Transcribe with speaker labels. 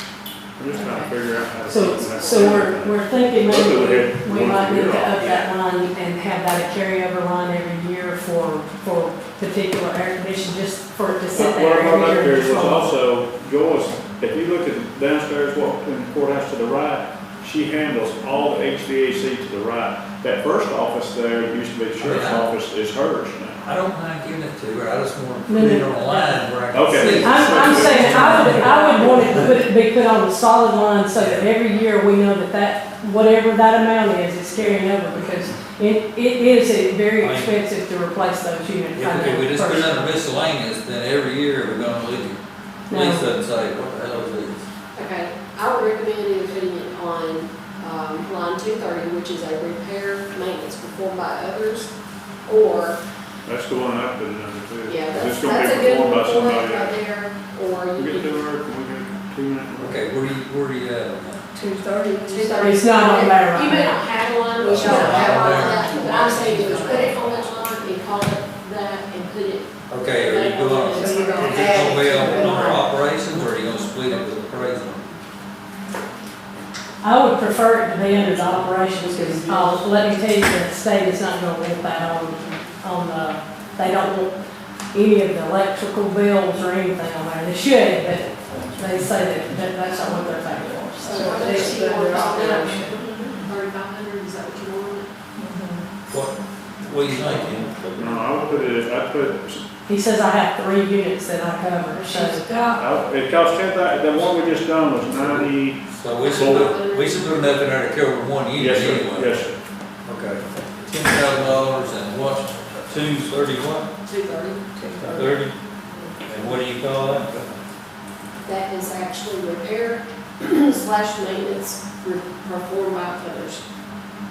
Speaker 1: I'm just trying to figure out how to.
Speaker 2: So,
Speaker 1: fix that.
Speaker 2: so we're, we're thinking
Speaker 1: Look at
Speaker 2: maybe
Speaker 1: it.
Speaker 2: we might need to up
Speaker 1: Yeah.
Speaker 2: that line and have that a carryover line every year for, for particular air conditioning, just for it to sit
Speaker 1: What what
Speaker 2: there
Speaker 1: I brought up
Speaker 2: every
Speaker 1: here
Speaker 2: year.
Speaker 1: was
Speaker 2: and fall.
Speaker 1: also, Joyce, if you look at downstairs, walk in the courthouse to the right, she handles all the HVAC to the right. That first office there, used to be the sheriff's
Speaker 3: Yeah.
Speaker 1: office, is hers now.
Speaker 3: I don't mind giving it to her, I just want to
Speaker 2: No,
Speaker 3: put it
Speaker 2: no.
Speaker 3: on a line where I can
Speaker 1: Okay.
Speaker 3: see. it.
Speaker 2: I'm, I'm saying, I would, I would want it to put, be put on a solid line so that every year we know that that, whatever that amount is, it's carrying over because it, it is a very expensive to replace those units. I
Speaker 3: If, if we
Speaker 2: know,
Speaker 3: just put it
Speaker 2: personally.
Speaker 3: under miscellaneous, then every year we're gonna leave, lease
Speaker 2: No.
Speaker 3: up and say, what the hell is this?
Speaker 4: Okay, I would recommend either putting it on, um, line two thirty, which is a repair maintenance performed by others, or,
Speaker 1: That's the one I've been under too.
Speaker 4: yeah, that's,
Speaker 1: It's gonna
Speaker 4: that's a
Speaker 1: be
Speaker 4: good
Speaker 1: performed
Speaker 4: one
Speaker 1: by
Speaker 4: for it
Speaker 1: somebody
Speaker 4: right
Speaker 1: else.
Speaker 4: there, or
Speaker 1: We
Speaker 4: you
Speaker 1: get to
Speaker 4: can.
Speaker 1: work, we get two minutes.
Speaker 3: Okay, where do you, where do you uh, have?
Speaker 5: Two thirty.
Speaker 4: Two thirty.
Speaker 2: It's not on there right
Speaker 4: You may
Speaker 2: now.
Speaker 4: not have one, we should
Speaker 3: No.
Speaker 4: have one, of that, but I'm saying, just put it on that line and call it that and put it uh,
Speaker 3: Okay, are you going, is
Speaker 5: So
Speaker 3: it
Speaker 5: you're gonna add
Speaker 3: gonna be
Speaker 5: it to
Speaker 3: on
Speaker 5: the
Speaker 3: number
Speaker 5: line.
Speaker 3: operations, or are you gonna split it with appraisal?
Speaker 2: I would prefer it to be under the operations, because, uh, let me tell you, the state is not gonna want that on, on, uh, they don't want any of the electrical bills or anything on there, they should, but they say that, that that's not what they're paying for,
Speaker 4: So
Speaker 2: so.
Speaker 4: how much do you want off that? Thirty-five hundred, is that what you want?
Speaker 3: What, what do you think?
Speaker 1: No, I would put it, I put
Speaker 2: He says I have three units that I cover, so,
Speaker 5: She's got,
Speaker 1: I- It cost ten thousand, the one we just done was ninety.
Speaker 3: So we should, put- we should put enough in there to cover one year
Speaker 1: Yes, sir,
Speaker 3: anyway.
Speaker 1: yes, sir.
Speaker 3: Okay, ten thousand dollars and what, two thirty what?
Speaker 4: Two thirty.
Speaker 3: Thirty? And what do you call that?
Speaker 4: That is actually repair slash maintenance re- performed by others.